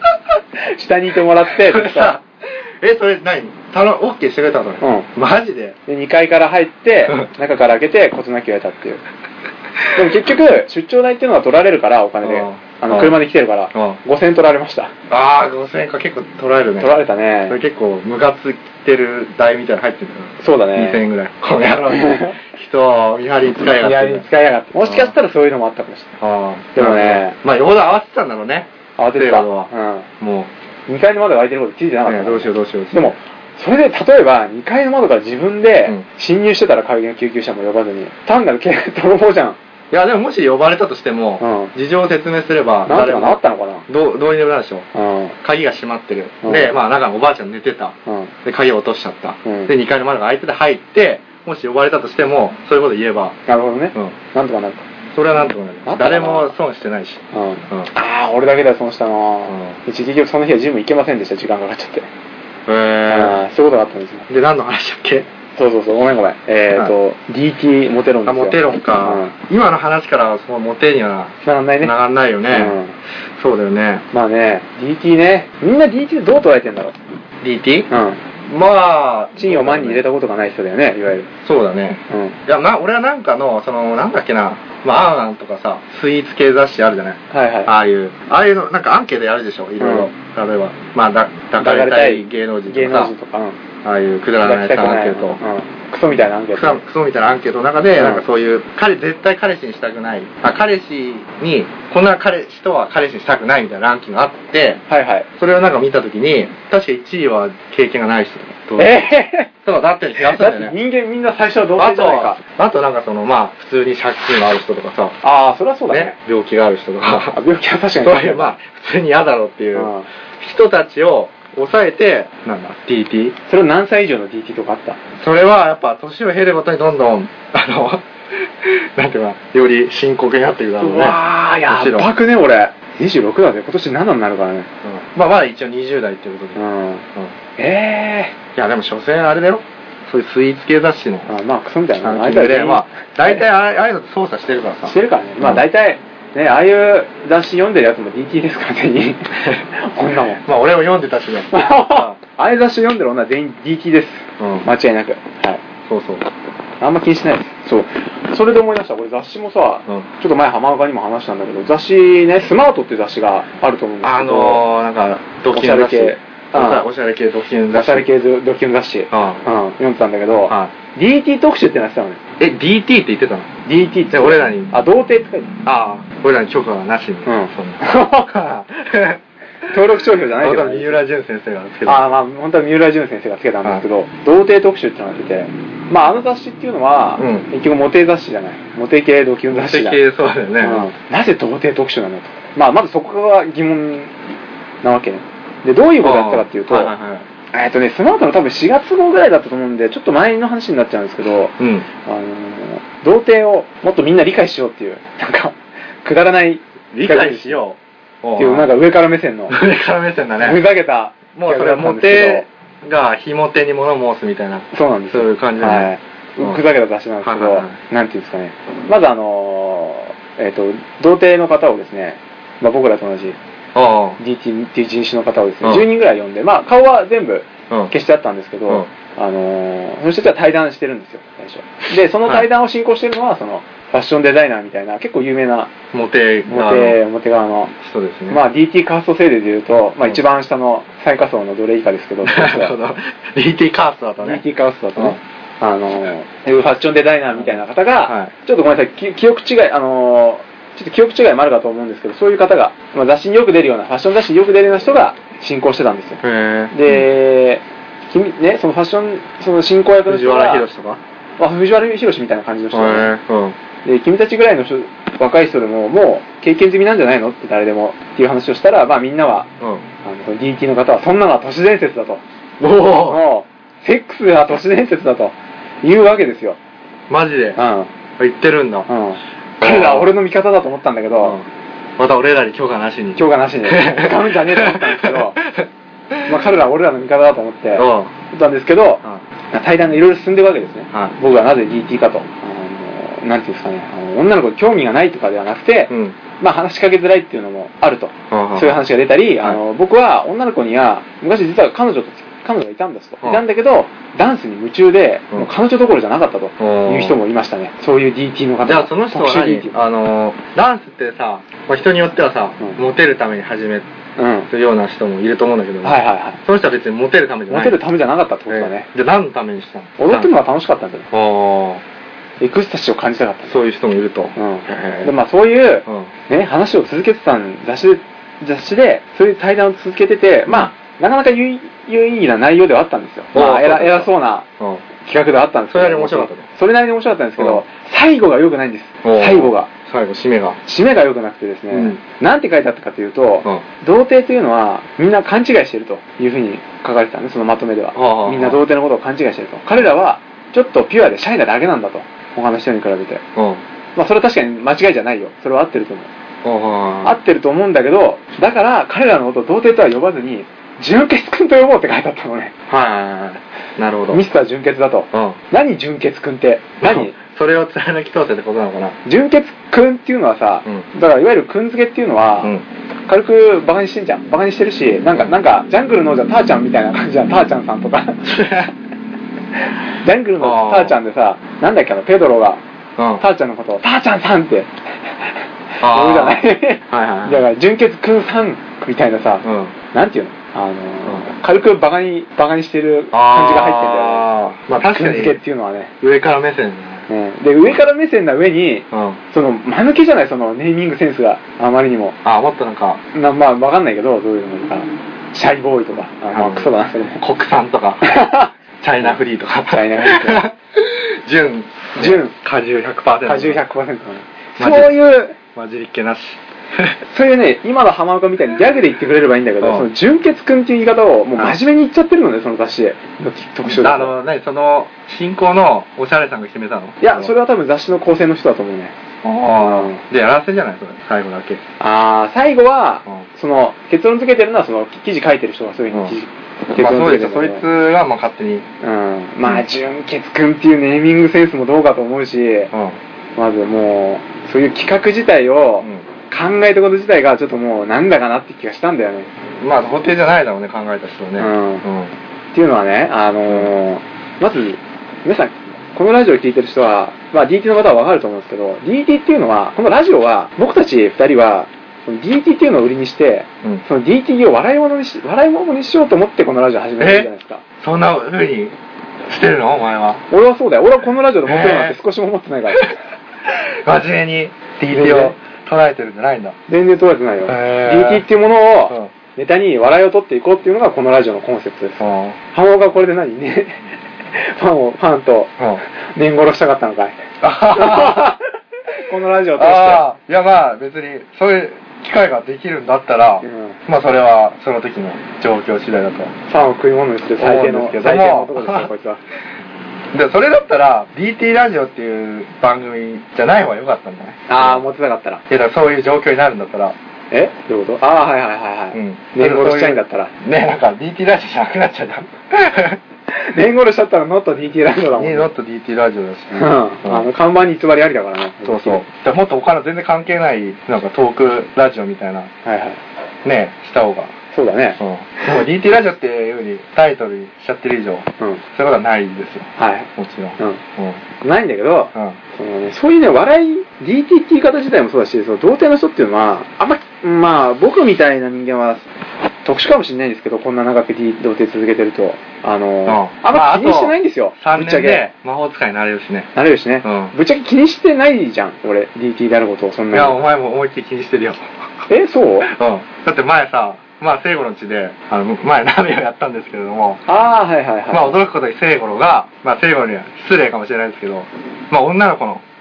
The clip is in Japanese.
下にいてもらってそれ さ、え、それ何たの、オッケーしてくれたのうマジでで2階から入ってうん中から開けて事なきを得たっていうでも結局出張代っていうのは取られるからお金でうんあのうん車で来てるからう5000取られましたああ、5000円か結構取られるね。取られたた。それね結構、ムカついてる台みたいなの入ってるか ら。そうだ2000円ねぐらい。この野郎、 人を見張りに使いやがって。いや使いやがってもしかしたらそういうのもあったかもしれないああ。でもねまあ、よほど合わせてたんだろうね。慌ててた、というこうとはん、も2階の窓が開いてること気づいてなかう、ったかねらどうしようどうしよう。でも、それで例えば2階の窓から自分でうん侵入してたら鍵の救急車も呼ばずに単なる警泥棒じゃんいや、でももし呼ばれたとしても、う事情を説明すれば、なんとかなったのかなどうどうにでもなるでしょ。うん鍵が閉まってる。うんで、まあ、中のおばあちゃん寝てた。うんで、鍵を落としちゃった。うんで、2階の窓が開いてて入って、もし呼ばれたとしても、そういうこと言えば、なるほどね、うんなんとかなるそれはなんとかなるな。んとかな誰も損してないし。うん、うん。ああ俺だけだよ損したの、ううち結局その日はジム行けませんでした時間かかっちゃって、あへーそういうことがあったんですよえ。で、何の話だっけそうそうそうごめんごめんえっ、ー、と、DT モテロンであ、すよモテ論か。今の話からは、そのモテにはうん、つながんないね繋がんないよね。うんそうだよね。まあね DT ねみんな DT ってどう捉えてんだろう DT? うんまあ、賃を万に入れたことがない人だよねいわゆるそうだね。うんいや、な、俺はなんかの、その、なんだっけな、まあ、アーアンとかさ、スイーツ系雑誌あるじゃない。はいはいああいう、ああいうの、なんかアンケートやるでしょ、いろいろ。例えば、まあ、だ抱かれたい芸能人芸と能か人とか、うん、さ、ああいうくだらないさアンケート。うん、クソみたいなアンケークソトクソみたいなアンケートの中で、うんなんかそういう、彼、絶対彼氏にしたくない。あ、彼氏に、こんな彼氏とは彼氏にしたくないみたいなランキングがあって、はいはいそれをなんか見たときに、確か1位は経験がない人とかどうえそうだって違ー、うだだっよてね。人間みんな最初は同あ性じゃないかと、あとなんかその、まあ、普通に借金がある人とかさ、ああそれはそうだねね、病気がある人とあか、病気は確かそうにいう、まあ、普通に嫌だろうっていううん人たちを抑えて、なんだ、DT? それは何歳以上の DT とかあったそれはやっぱ、年を経るごとにどんどん、あの、 なんていうか、より深刻になっていくだろうね。ーやもちろんばくね俺26だね今年7になるからねうんまあ、まだ一応20代っていうことで。ううんんいえや、でも、所詮あれだよ。そういうスイーツ系雑誌のえー、あまあクソみたいなランキングで、まあ、大体ああああいうのって操作してるからさ。してるからねまあうん大体ねああいう雑誌読んでるやつも DT ですから 全員こんなもんまあ、俺も読んでたしね。 ああいう雑誌読んでる女は全員 DT ですうん間違いなくはいそうそう。あんま気にしないですそうそれで思い出した俺雑誌もさ、うんちょっと前浜岡にも話したんだけど雑誌ねスマートっていう雑誌があると思うんですけどあのー、なんか、ドキュン雑誌。おしゃれ系おしゃうんおしゃれ系ドキュダシャレン雑誌。系ドキュン雑誌、うんうん、読んでたんだけど、は DT 特集ってなってたのねい。え、DT って言ってたの DT ってで俺らにあ童貞って書いてああ、俺らに許可はなしに。んそんな。登録商標じゃないけどだから三浦淳先生がつけた。あーまあ本当は三浦淳先生がつけたんですけど、童貞特集ってなっててまああの雑誌っていうのは、うん結局モテ雑誌じゃないモテ系ドキュン雑誌私だ系そうだよね。うんなぜ童貞特集なのと、まあ、まずそこが疑問なわけねでどういうことだったかっていうと、はいはいはいえっとね、スマートの多分4月号ぐらいだったと思うんでちょっと前の話になっちゃうんですけど、うん。あのー童貞をもっとみんな理解しようっていうなんかくだらない理解しよう。っていうなんか上から目線のふ上から目線だね。ざけたもうそれはモテが非モテに物申すみたいな。そうなんですよそういう感じだはねいうんふざけた雑誌なんですけど、はいはいはなんていうんですかねまずあのーえっ、と童貞の方をですね、まあ、僕らと同じあ DT っていう人種の方をですね、うん10人ぐらい呼んで、まあ、顔は全部あ。うん。消してあったんですけど、うんあのーその人たちは対談してるんですよ最初でその対談を進行してるのは、そのファッションデザイナーみたいな結構有名なモテ側表の表側の、人ですね。まあ、DT カースト制度でいうと、まあ、うん一番下の最下層の奴隷以下ですけど、 なるほど。DT カーストだとね。 DT カーストだとね、あのーいうファッションデザイナーみたいな方が、はいちょっとごめんなさいき記憶違いあのーちょっと記憶違いもあるかと思うんですけどそういう方が、まあ、雑誌によく出るようなファッション雑誌によく出るような人が進行してたんですよへえ。で、君ね、そのファッション、その進行役の藤人が原宏とかあ藤原宏みたいな感じの人でへえうん。で君たちぐらいの人若い人でも、もう経験済みなんじゃないのって誰でもっていう話をしたら、まあ、みんなは、うん。あのその DT の方は、そんなのは都市伝説だと、おおもうセックスは都市伝説だというわけですよ、マジでうん、うん、言ってるんだ。彼らは俺の味方だと思ったんだけうどん、また俺らに許可なしに。今日がな しに、使うんじゃねえと思ったんですけど、まあ、彼らは俺らの味方だと思って、うん。思ったんですけど、うん対談がいろいろ進んでいくわけですね、はい僕はなぜ DT かと、あのなんていうんですかね、あの女の子に興味がないとかではなくて、うん。まあ、話しかけづらいっていうのもあると、うんそういう話が出たり、はいあの僕は女の子には、昔、実は彼女と彼女がいたんですと、うんいたんだけど、ダンスに夢中で、うんもう彼女どころじゃなかったとうんいう人もいましたね、そういう DT の方、じゃあその人は特何殊 DT あのー、ダンスってさ、まあ人によってはさ、うんモテるために始めうん、はいるような人もいると思うんだけど、はいはその人は別にモテるためい、じゃなモい。テるためじゃなかったってことだねえ、えじゃあ何のためにしたの踊ってるのが楽しかったんじゃないあエクスタシーを感じたかったんあだそういう人もいると。うへん、えでまあそういうう、んね、話を続けてたん雑誌で雑誌でそういう対談を続けてて、まあ、なかなか有意有意義な内容ではあったんですよ、おうまあ、偉そうですか偉そうなうん企画ではあったんですけどそれなりに面白かったねそれなりに面白かったんですけうどん最後が良くないんですおー最後が最後、締めが。締めが良くなくてですね、うんなんて書いてあったかというと、うん童貞というのはみんな勘違いしているというふうに書かれてたんですそのまとめではああああみんな童貞のことを勘違いしていると彼らはちょっとピュアでシャイなだけなんだと他の人に比べてうん。まあそれは確かに間違いじゃないよそれは合ってると思うあ合ってると思うんだけどだから彼らのことを童貞とは呼ばずに純潔くんと呼ぼうって書いてあったのねはいはいはい。なるほど。ミスター純潔だとうん。何純潔くんって何それを貫き通せってことなのかな。純潔くんっていうのはさ、うだからいわゆるくん付けっていうのは、うん。軽くバカにしてんじゃんバカにしてるしなんかなんかジャングルの王者ターちゃんみたいな感じじゃんターちゃんさんと かジャングルの王者ターちゃんでさなんだっけあのペドロがうん。ターちゃんのことをターちゃんさんってあーそうじゃないはいはいはいだから純潔くんさんみたいなさ、うんなんていうのあのー、う軽くバカにバカにしてる感じが入ってんだよねあーまあ確か君付けっにていうのはね、上から目線だね。うんで上から目線な上にうん。その間抜けじゃないそのネーミングセンスがあまりにもあ、もっとなんか、なまあ わかんないけどどういうのかなシャイボーイとかあまあクソだなそれも 国産とか。チャイナフリーとか。チャイナフリーとか。 純。純果汁100%。果汁100%マジそういう混じりっ気なし。そういうね今の浜岡みたいにギャグで言ってくれればいいんだけど、うんその純潔くんっていう言い方をもう真面目に言っちゃってるのねその雑誌で特集であの、何その、進行のおしゃれさんが決めたのいやそれは多分雑誌の構成の人だと思うねああ。で、やらせじゃないそれ。最後だけ。ああ最後は、うその結論付けてるのはその記事書いてる人がそういうふうに記事、まあ結そ論う付ですけよ。てそるいのねつはもう勝手に。うん。うん、まあ純潔くんっていうネーミングセンスもどうかと思うし、まずもうそういう企画自体を考えたこと自体がちょっともうなんだかなって気がしたんだよねうんまあ、法廷じゃないだろうね、考えた人はね。うんうん。っていうのはね、あのーまず、皆さん、このラジオを聞いてる人は、まあ、DT の方はわかると思うんですけど、DT っていうのは、このラジオは、僕たち二人は、その DT っていうのを売りにして、うん。その DT を笑い物にし、笑い物にしようと思ってこのラジオを始めたじゃないですか。そんな風にしてるのお前 は。俺はそうだよ。俺はこのラジオで面白いなんえてー少しも思ってないから。 真面目に DT を捉えてるんじゃないんだ。全然取れてないよ。えー DT っていうもうのをん。ネタに笑いを取っていこうっていうのがこのラジオのコンセプトです。 うん。ハモがこれで何ね ファンを、ファンとうん。年殺したかったのかい。 あこのラジオを通して。あ、いやまあ別に、そういう機会ができるんだったら、うんまあそれはその時の状況次第だと。ファンを食い物にする最低の思うんですけども最低の男ですよこいつはで、それだったら、DT ラジオっていう番組じゃない方が良かったんじゃないああモテたかったらいやだからそういう状況になるんだったら、えどういうことああはいはいはいはい、うん年頃しちゃいんだったらね、なんか DT ラジオじゃなくなっちゃうじゃん。 年頃しちゃったらノット DT ラジオだもんね、ねノット DT ラジオだし。うん、あの看板に偽りありだからねそうそう。だからもっと他の全然関係ない、なんかトークラジオみたいな、はいはいね、した方が。そうだねうん。でも DT ラジオっていうふうにタイトルにしちゃってる以上、うん、そういうことはないですよ。はいもちろん。うんうん。ないんだけど、うん。そのね、そういうね笑い DT って言い方自体もそうだしその童貞の人っていうのはあんままあ僕みたいな人間は特殊かもしれないですけどこんな長く D 童貞続けてるとあの、うんあんま気にしてないんですよ、 3ぶっちゃけ年で魔法使いになれるしね。なれるしね、うんぶっちゃけ気にしてないじゃん俺 DT であることをそんいなや、にお前も思いっきり気にしてるよ。え そううん。だって前さ、まあ、聖五の地で、あの、前鍋をやったんですけれども、ああはいはいはい、まあ、驚くことに聖五郎が、まあ、聖五郎には失礼かもしれないですけど、まあ、女の子の